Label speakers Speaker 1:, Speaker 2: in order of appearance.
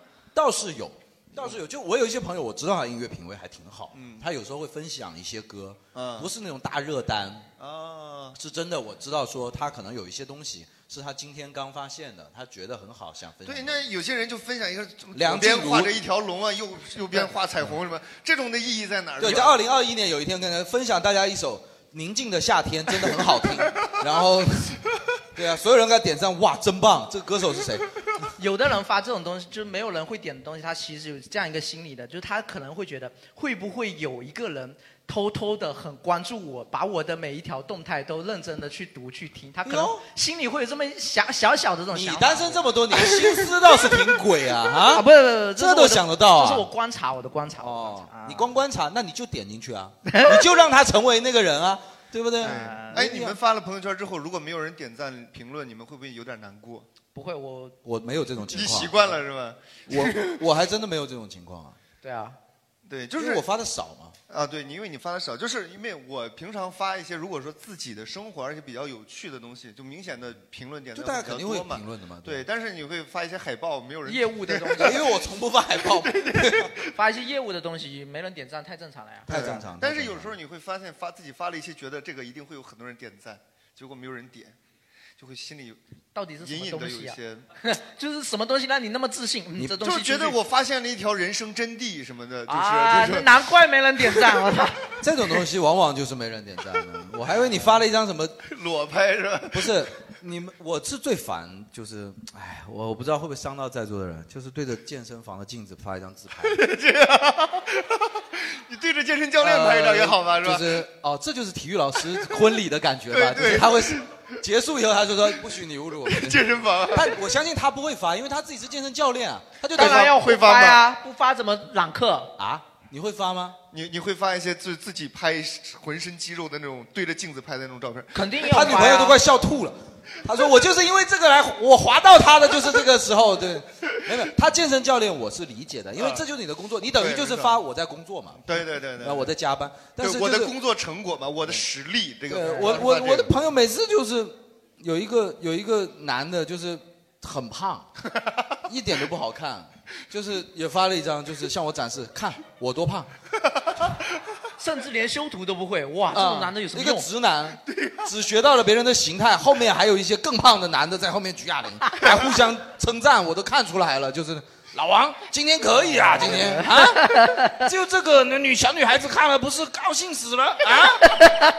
Speaker 1: 倒是有，
Speaker 2: 嗯
Speaker 1: 倒是有。就我有一些朋友，我知道他音乐品味还挺好，他有时候会分享一些歌，
Speaker 3: 嗯
Speaker 1: 不是那种大热单，
Speaker 2: 嗯
Speaker 3: 啊，
Speaker 1: 是真的。我知道说他可能有一些东西是他今天刚发现的，他觉得很好，想分享。
Speaker 3: 对，那有些人就分享一个左
Speaker 1: 梁
Speaker 3: 边
Speaker 1: 静茹
Speaker 3: 画着一条龙啊，右右边画彩虹什么，这种的意义在哪儿？
Speaker 1: 对，在二零二一年有一天跟人分享大家一首《宁静的夏天》，真的很 好听。然后，对啊，所有人给他点赞，哇，真棒！这个歌手是谁？
Speaker 2: 有的人发这种东西，就是没有人会点的东西，他其实有这样一个心理的，就是他可能会觉得，会不会有一个人偷偷的很关注我，把我的每一条动态都认真的去读去听，他可能心里会有这么小小小的这种
Speaker 1: 你
Speaker 2: 想法。
Speaker 1: 单身这么多年，心思倒是挺鬼 啊啊！
Speaker 2: 啊不不不这是
Speaker 1: 这都
Speaker 2: 我的
Speaker 1: 想得到啊！
Speaker 2: 这是我观察，我的观察。
Speaker 1: 哦，你光观察，那你就点进去啊，你就让他成为那个人啊，对不对？
Speaker 3: 哎，你们发了朋友圈之后，如果没有人点赞评论，你们会不会有点难过？
Speaker 2: 不会，我
Speaker 1: 我没有这种情
Speaker 3: 你
Speaker 1: 况，
Speaker 3: 习惯了是吧？
Speaker 1: 我我还真的没有这种情况啊。
Speaker 2: 对啊，
Speaker 3: 对，就
Speaker 1: 因
Speaker 3: 是
Speaker 1: 为我发的少嘛。
Speaker 3: 啊，对，你因为你发的少，就是因为我平常发一些如果说自己的生活而且比较有趣的东西，就明显的评论点
Speaker 1: 就
Speaker 3: 赞
Speaker 1: 大家
Speaker 3: 比较
Speaker 1: 肯定会
Speaker 3: 多嘛
Speaker 1: 评论的嘛
Speaker 3: 对，但是你会发一些海报，没有人
Speaker 2: 业务的东西
Speaker 1: 因为我从不发海报。
Speaker 2: 发一些业务的东西，没人点赞太正常了呀。
Speaker 1: 太正常
Speaker 3: 嗯但是有时候你会发现发自己发了一些，觉得这个一定会有很多人点赞，结果没有人点，就会心里有
Speaker 2: 到底是什
Speaker 3: 隐
Speaker 2: 么
Speaker 3: 隐的
Speaker 2: 东
Speaker 3: 有
Speaker 2: 西
Speaker 3: 一
Speaker 2: 啊
Speaker 3: 些。？
Speaker 2: 就是什么东西让你那么自信？嗯，这东
Speaker 3: 就
Speaker 2: 西
Speaker 3: 是觉得
Speaker 2: 就是
Speaker 3: 我发现了一条人生真谛什么的，就是、
Speaker 2: 啊
Speaker 3: 就是，
Speaker 2: 难怪没人点赞，我 操！
Speaker 1: 这种东西往往就是没人点赞的。我还以为你发了一张什么
Speaker 3: 裸拍是吧？
Speaker 1: 不是，你们我是最烦就是，哎，我我不知道会不会伤到在座的人，就是对着健身房的镜子发一张自拍。
Speaker 3: 你对着健身 教练拍一张也好吧，是吧？
Speaker 1: 呃就是哦，这就是体育老师婚礼的感觉吧，
Speaker 3: 对对
Speaker 1: 就是他会结束以后他就说不许你侮辱我们
Speaker 3: 健身房。啊
Speaker 1: 但我相信他不会发，因为他自己是健身教练啊，他就
Speaker 2: 当然 要
Speaker 1: 会
Speaker 2: 发呀，不发怎么揽客？
Speaker 1: 啊？你会发吗？
Speaker 3: 你你会发一些自自己拍浑身肌肉的那种对着镜子拍的那种照片？
Speaker 2: 肯定
Speaker 1: 他女朋友都快笑吐了。他说：“我就是因为这个来， 我划到他的就是这个时候，对，没有没有，他健身教练我是理解的，因为
Speaker 3: 嗯
Speaker 1: 这就是你的工作，你等于
Speaker 3: 对
Speaker 1: 就是
Speaker 3: 没错
Speaker 1: 发我在工作嘛，
Speaker 3: 对对对对
Speaker 1: 然后我在加班，但
Speaker 3: 对
Speaker 1: 是
Speaker 3: 我的
Speaker 1: 就是
Speaker 3: 工作成果嘛，我的实力，这
Speaker 1: 对
Speaker 3: 个
Speaker 1: 我我我的朋友每次就是有一个有一个男的，就是 很胖，一点都不好看，就是也发了一张，就是向我展示，看我多胖
Speaker 2: 甚至连修图都不会，哇，这
Speaker 1: 啊
Speaker 2: 种男的有什么
Speaker 1: 一个
Speaker 2: 用？
Speaker 1: 直男，只学到了别人的形态，后面还有一些更胖的男的在后面举哑铃，还互相称赞，我都看出来了，就是老王今天可以
Speaker 3: 哎
Speaker 1: 啊，今天啊， 就这个那女小女孩子看了不是高兴死了 啊，